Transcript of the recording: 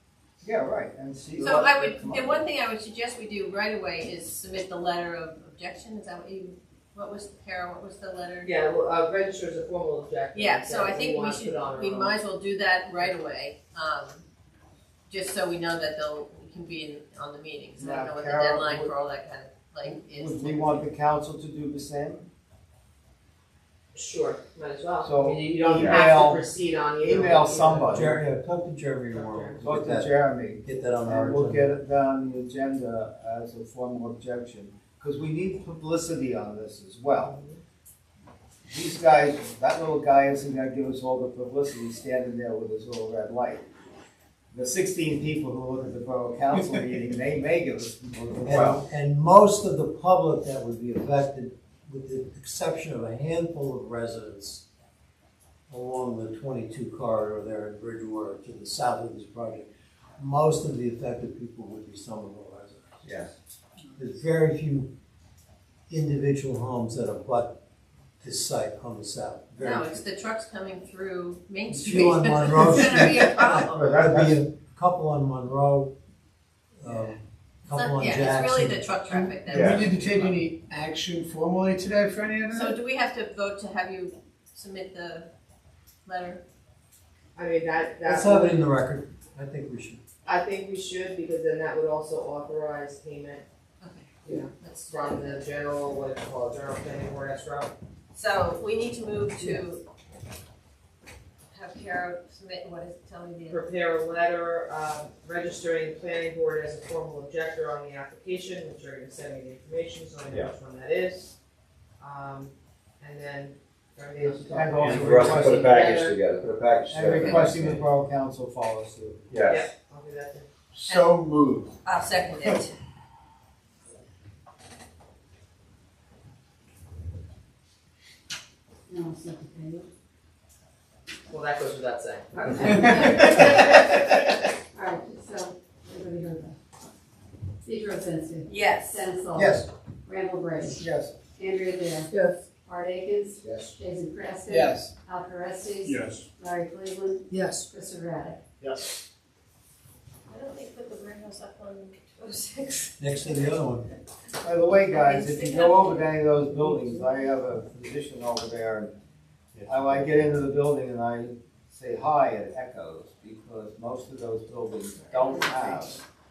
Yeah, right, and see. So what I they would, come the up one thing I would suggest we do right away is submit the letter of objection, is that what you, what was, Kara, what was the letter? Yeah, well, uh, register as a formal objection. Yeah, so I that think we wanna should, put on our we Uh, own. might as well do that right away, um, just so we know that they'll, we can be in, on the meetings, I don't know what the Now, Carol, deadline would- for all that kind of, like, with. is. Would we want the council to do the same? Sure, might as well. So I mean, you don't have email- to proceed on either. Email one. somebody, Jeremy, uh, talk to Jeremy tomorrow. talk Get to that- Jeremy, Get that on our. and we'll agenda. get it down on the agenda as a formal objection, because we need publicity on this as well. These guys, that little guy isn't gonna give us all the publicity standing there with his little red light. The sixteen people who look at the borough council meeting, they may give us. And, and most of the public that would be affected, with the exception of a handful of residents along the twenty-two corridor there in Bridgewater to the south of this project, most of the affected people would be Somerville residents. Yeah. There's very few individual homes that abut this site on the south, very No, few. it's the trucks coming through Main Few Street. on Monroe It's gonna be a Street. problem. There'd be a couple on Monroe, um, It's couple not- on Yeah, it's really Jackson. the truck traffic that. Yeah. We didn't take any action formally today for any of So that? do we have to vote to have you submit the letter? I mean, that, Let's that, have it would- in the record, I think we should. I think we should, because then that would also authorize payment Let's do from that. the general, what it's called, general planning board, that's right. So we need to move to have Kara submit, what is, tell me the. prepare a letter, uh, registering planning board as a formal objector on the application, which you're gonna send me the information, so I know which one that is. Um, and then everything else. is done. And also And for us to put a package together, put a package And together. requesting the borough council follow suit. Yes. Yep, I'll do that then. So moved. I'll Uh, second it. No, it's not the payment. Well, that goes without saying. All right, so, everybody heard that. Pedro Sensi. Yes. Dennis Hall. Yes. Randall Gray. Yes. Andrea Dale. Yes. Art Akins. Yes. Jason Preston. Yes. Al Caressi. Yes. Larry Cleveland. Yes. Christopher Raddick. Yes. Why don't they put the warehouse up on oh six? Next to the other one. By the way, guys, if you go over to any of those buildings, I have a physician over there. and I, I get into the building and I say hi, it echoes, because most of those buildings don't have